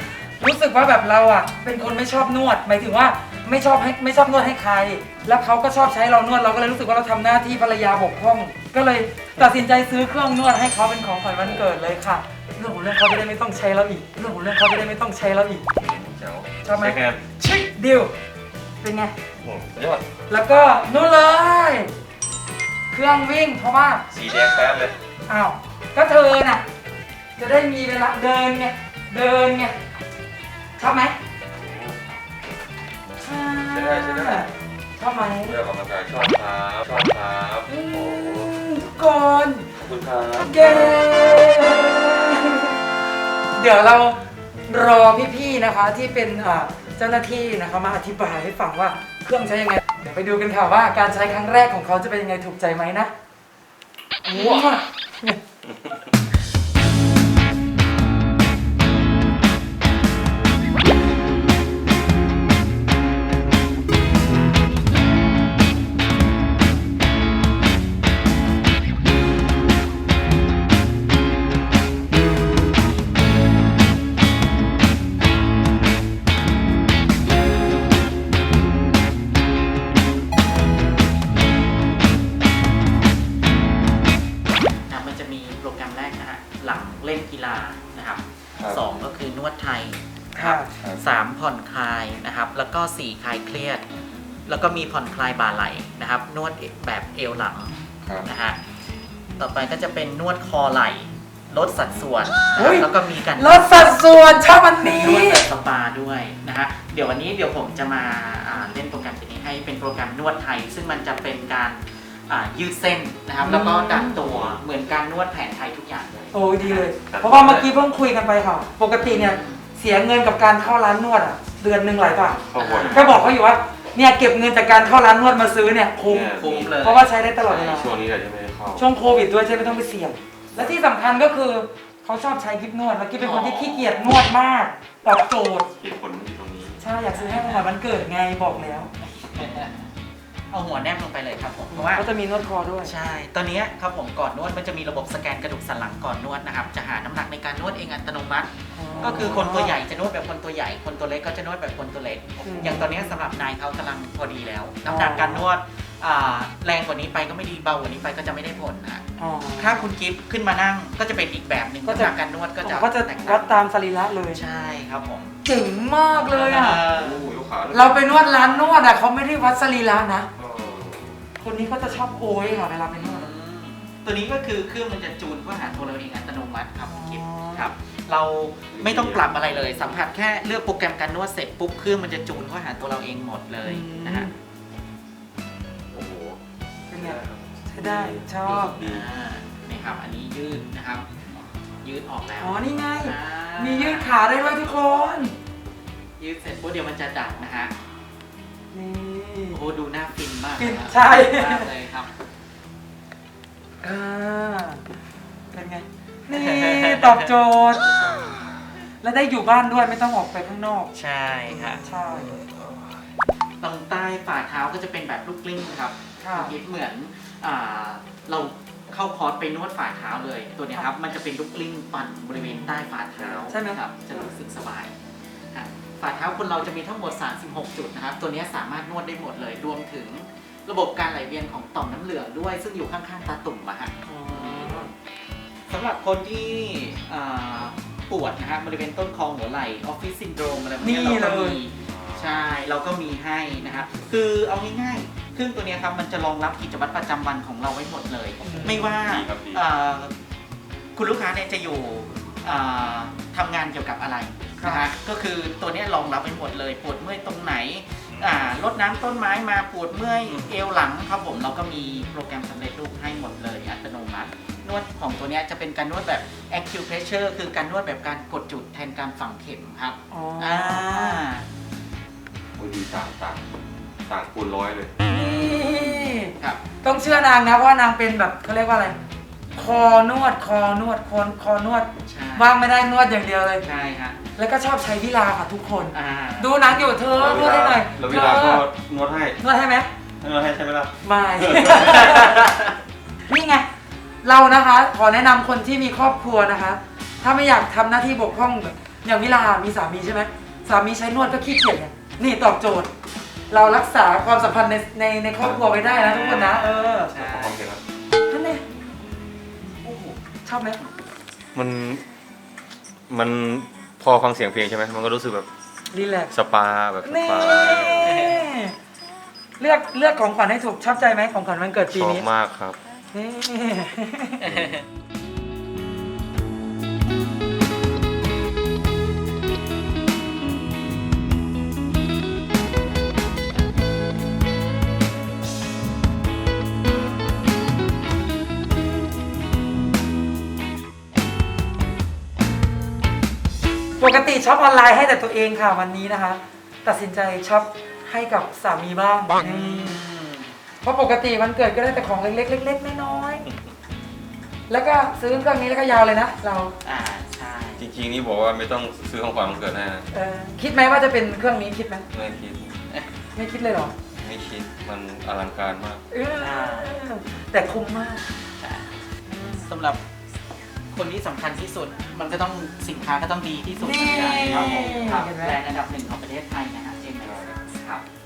รู้สึกว่าแบบเราอะ เป็นคนไม่ชอบนวด หมายถึงว่า ไม่ชอบให้ไม่ชอบนวดให้ใคร แล้วเขาก็ชอบใช้เรานวดเราก็เลยรู้สึกว่าเราทำหน้าที่ภรรยาบกพร่อง ก็เลยตัดสินใจซื้อเครื่องนวดให้เขาเป็นของขวัญวันเกิดเลยค่ะ เรื่องของเรื่องเขาจะได้ไม่ต้องใช้เราอีก เรื่องของเรื่องเขาจะได้ไม่ต้องใช้เราอีก เจ๋วชอบไหม เช็คงานชิคดิวเป็นไงโอ้สุดยอดแล้วก็นู่นเลย เครื่องวิ่งเพราะว่า สีแดงแป๊บเลยอ้าว ก็เธอน่ะ จะได้มีเวลาเดินไง เดินไง ชอบไหม เดี๋ยวเรารอพี่ๆนะคะที่เป็นอ่าเจ้าหน้าที่นะคะมาอธิบายให้ฟังว่าเครื่องใช้ยังไง เดี๋ยวไปดูกันค่ะว่าการใช้ครั้งแรกของเขาจะเป็นยังไงถูกใจไหมนะว้า นวดไทยนะคค่ะรับสามผ่อนคลายนะครับ แล้วก็สี่คลายเครียด แล้วก็มีผ่อนคลายบ่าไหล่นะครับ นวดแบบเอวหลังครับนะฮะต่อไปก็จะเป็นนวดคอไหล่ลดสัดส่วนนะคเฮ้รับยแล้วก็มีการลดสัดส่วนชอบอันนี้นวดแบบสปาด้วยนะฮะเดี๋ยววันนี้เดี๋ยวผมจะมาอ่าเล่นโปรแกรมตัวนี้ให้เป็นโปรแกรมนวดไทย ซึ่งมันจะเป็นการอ่า ยืดเส้นนะครับ แล้วก็ดัดตัวเหมือนการนวดแผนไทยทุกอย่างเลย โอ้ยดีเลย เพราะว่าเมื่อกี้เพิ่งคุยกันไปค่ะ ปกติเนี่ยเสียเงินกับการเข้าร้านนวดอะ เดือนหนึ่งหลายบาทเข้าบ่อยแค่บอกเขาอยู่ว่าเนี่ยเก็บเงินจากการเข้าร้านนวดมาซื้อเนี่ยคุ้มเนี่ยคุ้มเลยเพราะว่าใช้ได้ตลอดเวลาช่วงนี้แหละจะไม่ได้เข้าช่วงโควิดด้วยใช่ไม่ต้องไปเสี่ยง และที่สำคัญก็คือเขาชอบใช้กิฟนวดแล้วกิ๊บเป็นคนที่ขี้เกียจนวดมากตอบโจทย์เหตุผลมันอยู่ตรงนี้ใช่อยากซื้อให้ของขวัญวันเกิดไงบอกแล้ว เอาหัวแนบลงไปเลยครับผมเพราะว่าเขาจะมีนวดคอด้วย ใช่ ตอนนี้ครับผมก่อนนวดมันจะมีระบบสแกนกระดูกสันหลังก่อนนวดนะครับ จะหาน้ำหนักในการนวดเองอัตโนมัติ ก็คือคนตัวใหญ่จะนวดแบบคนตัวใหญ่ คนตัวเล็กก็จะนวดแบบคนตัวเล็ก อืม อย่างตอนนี้สำหรับนายเขากำลังพอดีแล้ว น้ำหนักการนวดอ่าแรงกว่านี้ไปก็ไม่ดีเบากว่านี้ไปก็จะไม่ได้ผลนะ อ๋อถ้าคุณกิฟต์ขึ้นมานั่งก็จะเป็นอีกแบบหนึ่งก็จะน้ำหนักการนวดก็จะก็จะแตกวัต่าดงตามสรีระเลยใช่ครับผมเจ๋งมากเลยอะ โอ้ยกขาด้วยเราไปนวดร้านนวดอะเขาไม่ได้วัดสรีระนะเออ คนนี้ก็จะชอบโอยค่ะเวลาไปนวดอืมตัวนี้ก็คือเครื่องมันจะจูนเพื่อหาตัวเราเองอัตโนมัติครับคุณกิฟต์อ๋อครับ เราไม่ต้องปรับอะไรเลย สัมผัสแค่เลือกโปรแกรมการนวดเสร็จปุ๊บเครื่องมันจะจูนเพื่อหาตัวเราเองหมดเลยนะฮะโอ้โหเป็นไงใช้ได้ชอบดีอ่านี่ครับ อันนี้ยืดนะครับ ยืดออกแล้วอ๋อนี่ไงอ่ามียืดขาได้ด้วยทุกคนยืดเสร็จปุ๊บเดี๋ยวมันจะดัดนะฮะ นี่ โอ้โหดูหน้าฟินมากฟินนะครับใช่มากเลยครับ อ่าเป็นไง นี่ตอบโจทย์ และได้อยู่บ้านด้วยไม่ต้องออกไปข้างนอก ใช่ค่ะ ใช่ ตรงใต้ฝ่าเท้าก็จะเป็นแบบลูกกลิ้งครับค่ะ คิดเหมือนอ่าเราเข้าคอร์สไปนวดฝ่าเท้าเลย ตัวเนี้ยครับ มันจะเป็นลูกกลิ้งปั่นบริเวณใต้ฝ่าเท้าใช่ไหม ครับ จะรู้สึกสบายอะ ฝ่าเท้าคนเราจะมีทั้งหมด 36 จุดนะครับ ตัวเนี้ยสามารถนวดได้หมดเลย รวมถึงระบบการไหลเวียนของต่อมน้ำเหลืองด้วย ซึ่งอยู่ข้างๆตาตุ่มอะฮะอ๋อสำหรับคนที่อ่าปวดนะฮะบริเวณต้นคอหัวไหล่ออฟฟิศซินโดรมอะไรพวกเนี้ยนี่เราก็เลยมีใช่เราก็มีให้นะครับ คือเอาง่ายๆเครื่องตัวเนี้ยครับมันจะรองรับกิจวัตรประจำวันของเราไว้หมดเลย ไม่ว่าดีครับดีอ่าคุณลูกค้าเนี่ยจะอยู่อ่าทำงานเกี่ยวกับอะไร นะฮะก็คือตัวเนี้ยรองรับไว้หมดเลย ปวดเมื่อยตรงไหนอ่ารดน้ำต้นไม้มาปวดเมื่อยเอวหลังครับผมเราก็มีโปรแกรมสำเร็จรูปให้หมดเลยอัตโนมัติ นวดของตัวเนี้ยจะเป็นการนวดแบบ acupressure คือการนวดแบบการกดจุดแทนการฝังเข็มครับอ๋ออ่าโอ้ยดีต่างต่างต่างคูณร้อยเลยนี่ครับ ต้องเชื่อนางนะเพราะว่านางเป็นแบบเขาเรียกว่าอะไร คอนวดคอนวดคอนคอนวดใช่ ว่างไม่ได้นวดอย่างเดียวเลย ใช่ฮะแล้วก็ชอบใช้วิลาค่ะทุกคน อ่าดูหนังอยู่เธอนวดให้หน่อยแล้วเวลาเธก็อนวดให้นวดให้ไหมนวดให้ใช่ไหมล่ะ ไม่ นี่ไง เรานะคะ ขอแนะนำคนที่มีครอบครัวนะคะ ถ้าไม่อยากทำหน้าที่บกพร่องแบบอย่างวิลามีสามีใช่ไหมสามีใช้นวดก็ขี้เกียจไงนี่ตอบโจทย์ เรารักษาความสัมพันธ์ในในในครอบครัวไว้ได้นะทุกคนนะเออใช่ ขอความเสียครับนั่นเองโอ้โหชอบไหมมัน มันพอฟังเสียงเพลงใช่ไหมมันก็รู้สึกแบบรีแลกซ์สปาแบบสนี่ปาเลือกเลือกของขวัญให้ถูกชอบใจไหมของขวัญวันเกิดชปีอบนี้มากครับ นี่ ช็อปออนไลน์ให้แต่ตัวเองค่ะวันนี้นะคะ ตัดสินใจช็อปให้กับสามีบ้างอืนี่มเพราะปกติวันเกิดก็ได้แต่ของเล็กๆเล็กๆน้อยๆแล้วก็ซื้อเครื่องนี้แล้วก็ยาวเลยนะเราอ่าใช่จริงๆนี่บอกว่าไม่ต้องซื้อของขวัญวันเกิดให้นะเออคิดไหมว่าจะเป็นเครื่องนี้คิดไหมไม่คิดไม่คิดเลยเหรอไม่คิดมันอลังการมาก เออแต่คุ้มมาก ใช่สำหรับ คนที่สำคัญที่สุด มันก็ต้องสินค้าก็ต้องดีที่สุดนี่ ครับผมครับเห็นไหม แบรนด์อันดับหนึ่งของประเทศไทยนะฮะเจมส์ครับ